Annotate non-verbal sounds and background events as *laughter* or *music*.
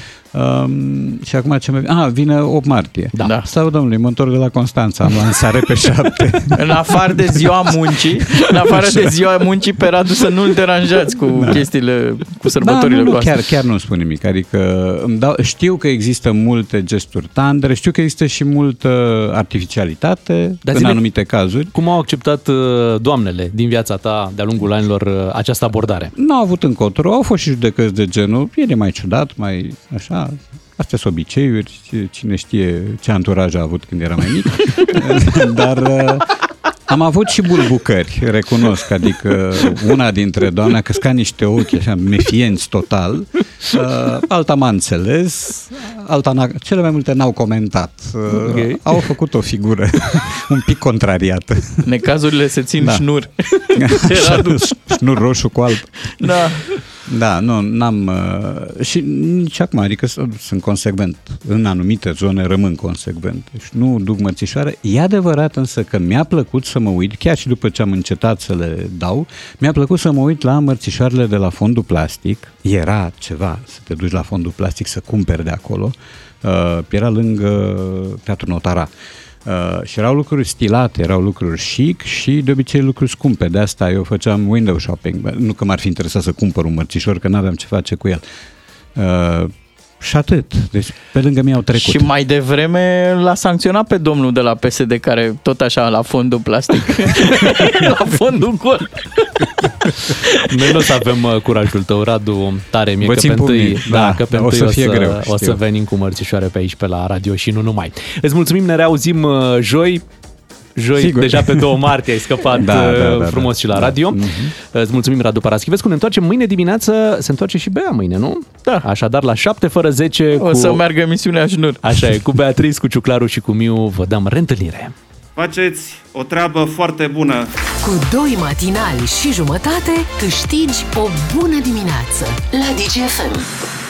Um, și acum ce mai... Ah, vine 8 martie. Da. Da. Sau, domnule, mă întorc de la Constanța, am lansare pe *laughs* 7. În afară de ziua muncii, în afară de ziua muncii, pe Radu să nu-l deranjați cu Da. chestiile, cu sărbătorile da, nu, nu, voastre. chiar, chiar nu spun nimic. Adică îmi dau, știu că există multe gesturi tandre, știu că există și multă artificialitate Dar în zi-ne- anumite cazuri. Cum au acceptat uh, doamnele din viața ta de-a lungul anilor uh, această abordare? Nu au avut încotro, au fost și judecăți de genul, e mai ciudat, mai așa, astea sunt obiceiuri, cine știe ce anturaj a avut când era mai mic, *laughs* dar uh, am avut și bulbucări, recunosc, adică una dintre doamne a căscat niște ochi așa mefienți total, uh, alta m-a înțeles, alta n-a, cele mai multe n-au comentat, uh, Ok. au făcut o figură *laughs* un pic contrariată. Necazurile se țin Da. șnur. *laughs* Radu. Șnur roșu cu alb. Da. Da, nu, n-am... Uh, și nici acum, adică s- sunt consecvent. În anumite zone rămân consecvent. Deci nu duc mărțișoare. E adevărat însă că mi-a plăcut să mă uit, chiar și după ce am încetat să le dau, mi-a plăcut să mă uit la mărțișoarele de la fondul plastic. Era ceva să te duci la fondul plastic să cumperi de acolo. Uh, era lângă Teatrul Notara. Uh, și erau lucruri stilate, erau lucruri chic și de obicei lucruri scumpe. De asta eu făceam window shopping. Bă, Nu că m-ar fi interesat să cumpăr un mărțișor, că n-aveam ce face cu el. Uh, și atât. Deci pe lângă mine au trecut. Și mai devreme l-a sancționat pe domnul de la PSD care tot așa la fondul plastic, *laughs* la fondul gol. Noi nu o să avem uh, curajul tău, Radu, tare mie Vă că țin pe întâi, pumnii. da, Da, că pe da, o întâi să o fie să, greu, o să știu. venim cu mărțișoare pe aici, pe la radio și nu numai. Îți mulțumim, ne reauzim uh, joi. Joi, Sigur. deja pe 2 martie ai scăpat *laughs* Da, uh, da, da, frumos da. și la radio. Mhm. Îți mulțumim, Radu Paraschivescu. Ne întoarcem mâine dimineață, se întoarce și Bea mâine, nu? Da. Așadar, la 7 fără 10 O cu... să meargă emisiunea Șnur. Așa e, cu Beatrice, cu Ciuclaru și cu Miu vă dăm reîntâlnire. Faceți o treabă foarte bună. Cu doi matinali și jumătate câștigi o bună dimineață la DGFM.